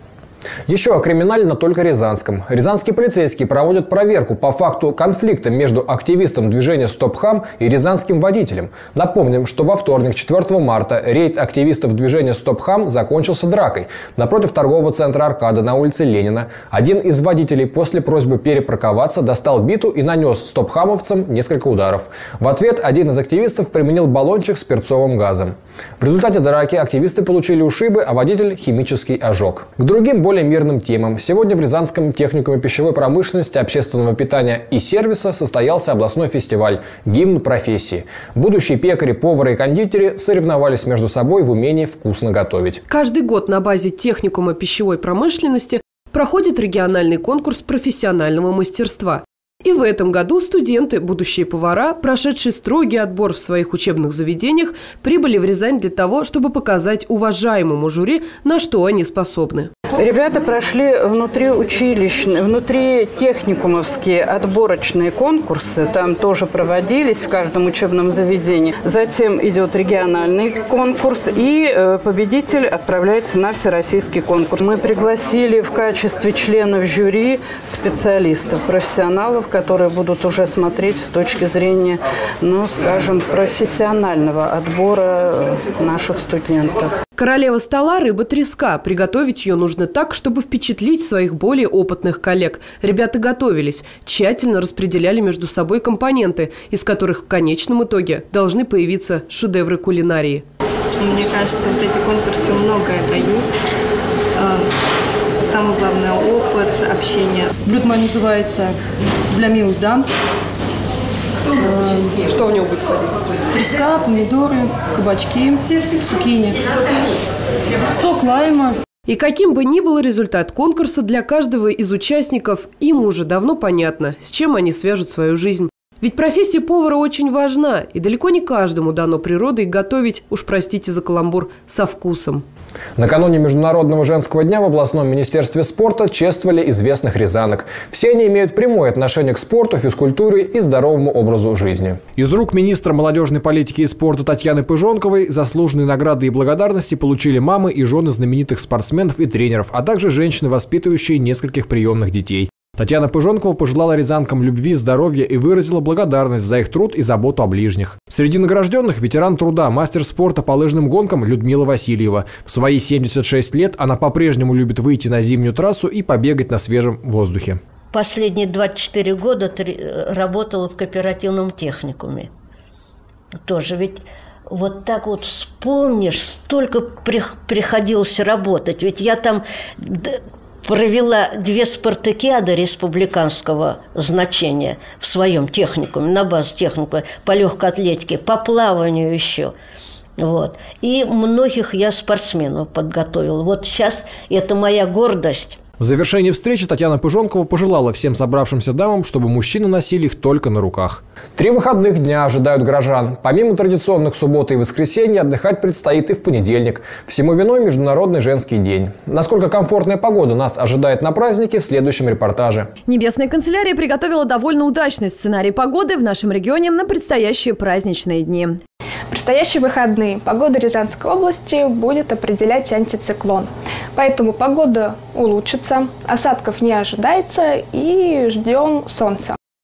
Еще о криминале, но только Рязанском. Рязанские полицейские проводят проверку по факту конфликта между активистом движения «Стоп-Хам» и рязанским водителем. Напомним, что во вторник, 4 марта, рейд активистов движения «Стоп-Хам» закончился дракой. Напротив торгового центра «Аркада» на улице Ленина один из водителей после просьбы перепарковаться достал биту и нанес «Стоп-Хамовцам» несколько ударов. В ответ один из активистов применил баллончик с перцовым газом. В результате драки активисты получили ушибы, а водитель – химический ожог. К другим более мирным темам. Сегодня в Рязанском техникуме пищевой промышленности, общественного питания и сервиса состоялся областной фестиваль «Гимн профессии». Будущие пекари, повары и кондитеры соревновались между собой в умении вкусно готовить. Каждый год на базе техникума пищевой промышленности проходит региональный конкурс профессионального мастерства. И в этом году студенты, будущие повара, прошедшие строгий отбор в своих учебных заведениях, прибыли в Рязань для того, чтобы показать уважаемому жюри, на что они способны. Ребята прошли внутри училищные, внутри техникумовские отборочные конкурсы. Там тоже проводились в каждом учебном заведении. Затем идет региональный конкурс, и э, победитель отправляется на всероссийский конкурс. Мы пригласили в качестве членов жюри специалистов, профессионалов, которые будут уже смотреть с точки зрения, ну, скажем, профессионального отбора наших студентов. Королева стола – рыба треска. Приготовить ее нужно так, чтобы впечатлить своих более опытных коллег. Ребята готовились, тщательно распределяли между собой компоненты, из которых в конечном итоге должны появиться шедевры кулинарии. Мне кажется, вот эти конкурсы многое дают. А, самое главное – опыт, общение. Блюдо мое называется «Для милых дам». Э, что у него будет ходить? Треска, помидоры, кабачки, цукини, сок лайма. И каким бы ни был результат конкурса для каждого из участников, им уже давно понятно, с чем они свяжут свою жизнь. Ведь профессия повара очень важна, и далеко не каждому дано природой готовить, уж простите за каламбур, со вкусом. Накануне Международного женского дня в областном министерстве спорта чествовали известных рязанок. Все они имеют прямое отношение к спорту, физкультуре и здоровому образу жизни. Из рук министра молодежной политики и спорта Татьяны Пыжонковой заслуженные награды и благодарности получили мамы и жены знаменитых спортсменов и тренеров, а также женщины, воспитывающие нескольких приемных детей. Татьяна Пыжонкова пожелала рязанкам любви, здоровья и выразила благодарность за их труд и заботу о ближних. Среди награжденных ветеран труда, мастер спорта по лыжным гонкам Людмила Васильева. В свои 76 лет она по-прежнему любит выйти на зимнюю трассу и побегать на свежем воздухе. Последние 24 года работала в кооперативном техникуме. Тоже ведь вот так вот вспомнишь, столько приходилось работать. Ведь я там провела две спартакиады республиканского значения в своем техникуме, на базе техникума, по легкой атлетике, по плаванию еще. Вот. И многих я спортсменов подготовила. Вот сейчас это моя гордость. В завершении встречи Татьяна Пыжонкова пожелала всем собравшимся дамам, чтобы мужчины носили их только на руках. Три выходных дня ожидают горожан. Помимо традиционных субботы и воскресенья, отдыхать предстоит и в понедельник. Всему виной Международный женский день. Насколько комфортная погода нас ожидает на празднике в следующем репортаже. Небесная канцелярия приготовила довольно удачный сценарий погоды в нашем регионе на предстоящие праздничные дни. Предстоящие выходные погода Рязанской области будет определять антициклон. Поэтому погода улучшится, осадков не ожидается и ждем солнца.